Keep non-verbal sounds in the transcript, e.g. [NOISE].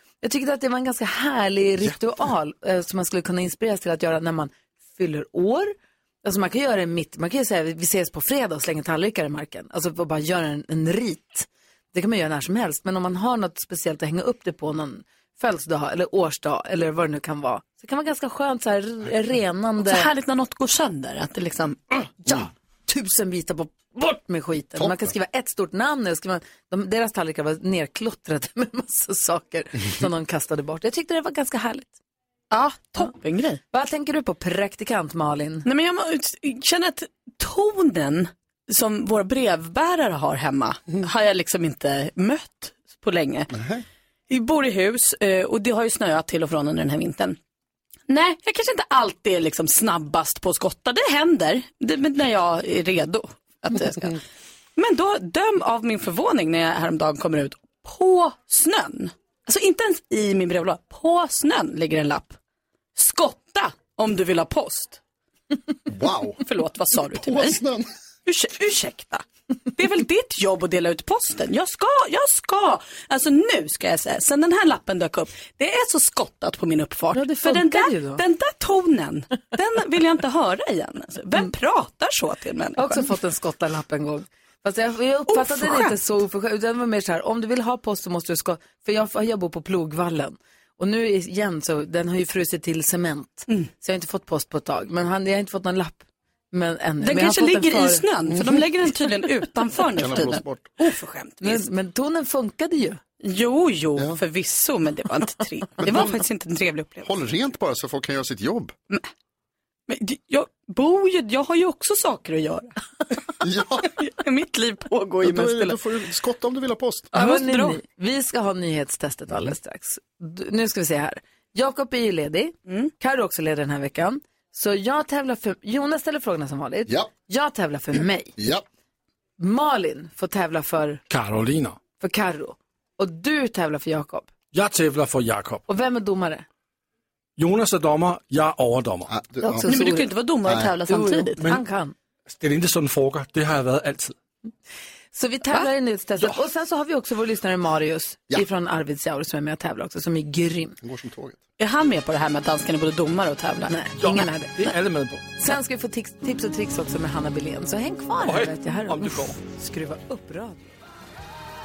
Jag tyckte att det var en ganska härlig ritual eh, som man skulle kunna inspireras till att göra när man fyller år. Alltså man kan göra det mitt, man kan ju säga vi ses på fredag och slänga tallrikar i marken. Alltså och bara göra en, en rit. Det kan man göra när som helst, men om man har något speciellt att hänga upp det på, någon födelsedag eller årsdag eller vad det nu kan vara. [LAUGHS] Så det kan vara ganska skönt så här r- renande. Så härligt när något går sönder, att det liksom... äh, Ja, tusen bitar på bort med skiten. Man kan skriva ett stort namn. Eller skriva, de, deras tallrikar var nerklottrade [LAUGHS] med massa saker som de kastade bort. Jag tyckte det var ganska härligt. Ja, toppen grej. Vad tänker du på praktikant Malin? Nej, men jag må- känner att tonen som vår brevbärare har hemma Mm. har jag liksom inte mött på länge. Vi bor i hus eh, och det har ju snöat till och från under den här vintern. Nej, jag kanske inte alltid är liksom snabbast på att skotta. Det händer det, men när jag [LAUGHS] är redo. Att jag ska. Men då, döm av min förvåning när jag häromdagen kommer ut På snön. Alltså inte ens i min brevlåda. På snön ligger en lapp. Skotta om du vill ha post. Wow. Förlåt, vad sa du till mig? Snön. ursäkta. Det är väl ditt jobb att dela ut posten? Jag ska, jag ska. Alltså nu ska jag säga, sen den här lappen dök upp, det är så skottat på min uppfart. det För den funkar där, ju då. den där tonen, den vill jag inte höra igen. Alltså, vem pratar så till Mm. Jag människor? har också fått en skottarlapp en gång. Fast jag, jag uppfattade det inte så oförskämt. utan Det var mer så här, om du vill ha post så måste du ska... För jag, jag bor på Plogvallen. Och nu igen så, den har ju frusit till cement. Mm. Så jag har inte fått post på ett tag. Men han, jag har inte fått någon lapp. Men ännu. Den men jag har kanske fått en ligger i för- Mm. snön, för de lägger den tydligen [LAUGHS] utanför nu för Kan ha tiden. blåst bort. Oförskämt. Men, men tonen funkade ju. Jo, jo, förvisso, men det var inte [LAUGHS] trevligt. Det var faktiskt inte en trevlig upplevelse. Håll rent bara så folk kan göra sitt jobb. Men d- jag bor ju, jag har ju också saker att göra. [LAUGHS] ja. [LAUGHS] Mitt liv pågår ju Då är- mest. eller- då får du skotta om du vill ha post. Ja, hörni, ni, vi ska ha nyhetstestet alldeles strax. D- Nu ska vi se här. Jakob är ju ledig. Karo är också ledig den här veckan. Så jag tävlar för, Jonas ställer frågorna som vanligt. Jag tävlar för mig. Ja. Malin får tävla för, Karolina. för Karo. Och du tävlar för Jakob. Jeg tævler for Jakob. Och vem är domare? Jonas er dommer, jeg er overdommer. Ja, Ah, Det är också så orimligt. Jo, jo, Han Men kan. det er ikke sådan foregår. Det har jeg været altid. Så vi tävlar i nyhetstestet. Och sen så har vi också vår lyssnare Marius ifrån Arvidsjaur som är med och tävlar också, som är grym. går som tåget. Är han med på det här med att danskarna är både domare och tävlar? Nej, ingen är det. Det er alle med på. Sen ska vi få tips, tips och tricks också med Hanna Billén, så häng kvar här Oj, vet jag. Här om du går. Skruva upp radion.